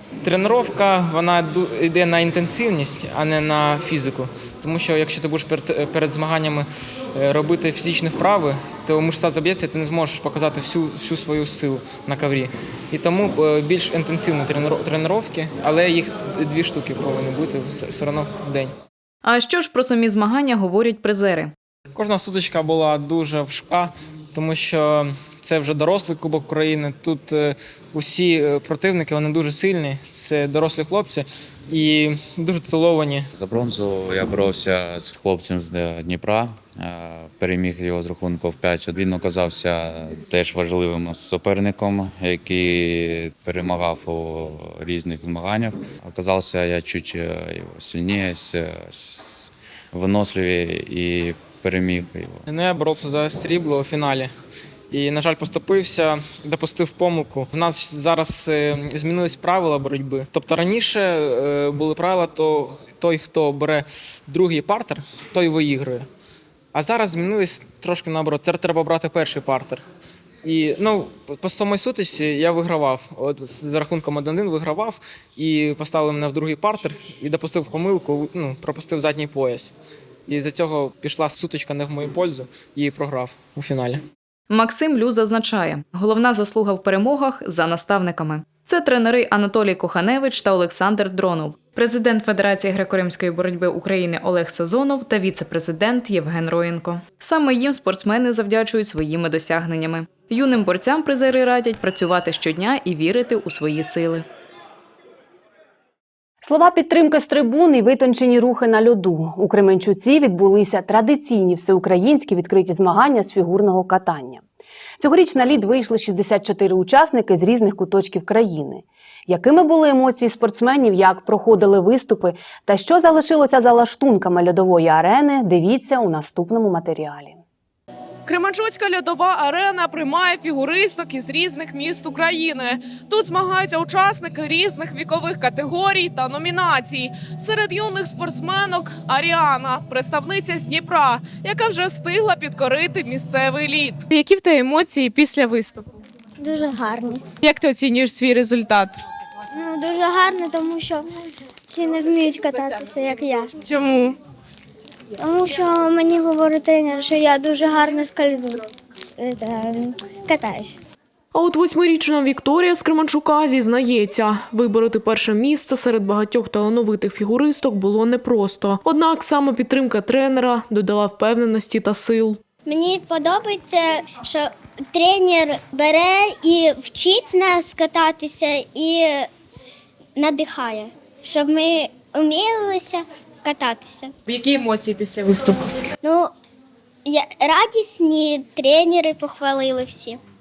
Тренування вона ду- йде на інтенсивність, а не на фізику. Тому що якщо ти будеш перед, перед змаганнями е, робити фізичні вправи, то мишця заб'ється, ти не зможеш показати всю, всю свою силу на коврі. І тому е, більш інтенсивні тренування, але їх дві штуки повинні бути все- все одно в день. А що ж про самі змагання говорять призери? Кожна сутичка була дуже важка, тому що це вже дорослий Кубок України. Тут е, усі е, противники вони дуже сильні. Це дорослі хлопці і дуже титуловані. За бронзу я боровся з хлопцем з Дніпра, е, переміг його з рахунку в 5. Він оказався теж важливим суперником, який перемагав у різних змаганнях. Оказався я чуть сильніше, виносливіше і переміг його. Я боровся за срібло у фіналі. І, на жаль, поступився, допустив помилку. В нас зараз е, змінились правила боротьби. Тобто раніше е, були правила, то той, хто бере другий партер, той виігрує. А зараз змінились трошки наоборот. Тепер треба брати перший партер. І ну, по- самій сутичці я вигравав. От за рахунком 1-1 вигравав і поставили мене в другий партер і допустив помилку, ну, пропустив задній пояс. І за цього пішла сутичка не в мою пользу і програв у фіналі. Максим Лю зазначає, головна заслуга в перемогах за наставниками. Це тренери Анатолій Коханевич та Олександр Дронов, президент Федерації греко-римської боротьби України Олег Сазонов та віце-президент Євген Роєнко. Саме їм спортсмени завдячують своїми досягненнями. Юним борцям призери радять працювати щодня і вірити у свої сили. Слова підтримки з трибун і витончені рухи на льоду. У Кременчуці відбулися традиційні всеукраїнські відкриті змагання з фігурного катання. Цьогоріч на лід вийшли 64 учасники з різних куточків країни. Якими були емоції спортсменів, як проходили виступи та що залишилося за лаштунками льодової арени, дивіться у наступному матеріалі. Кременчуцька льодова арена приймає фігуристок із різних міст України. Тут змагаються учасники різних вікових категорій та номінацій. Серед юних спортсменок Аріана, представниця з Дніпра, яка вже встигла підкорити місцевий лід. Які в тебе емоції після виступу? Дуже гарно. Як ти оцінюєш свій результат? Ну дуже гарно, тому що всі не вміють кататися, як я. Чому? Тому що мені говорить тренер, що я дуже гарно скользу. Е, та, Катаюсь. А от восьмирічна Вікторія з Кременчука зізнається, вибороти перше місце серед багатьох талановитих фігуристок було непросто. Однак саме підтримка тренера додала впевненості та сил. Мені подобається, що тренер бере і вчить нас кататися і надихає, щоб ми вмілися кататися. Які емоції після виступу? Ну, я, радісні тренери похвалили всі.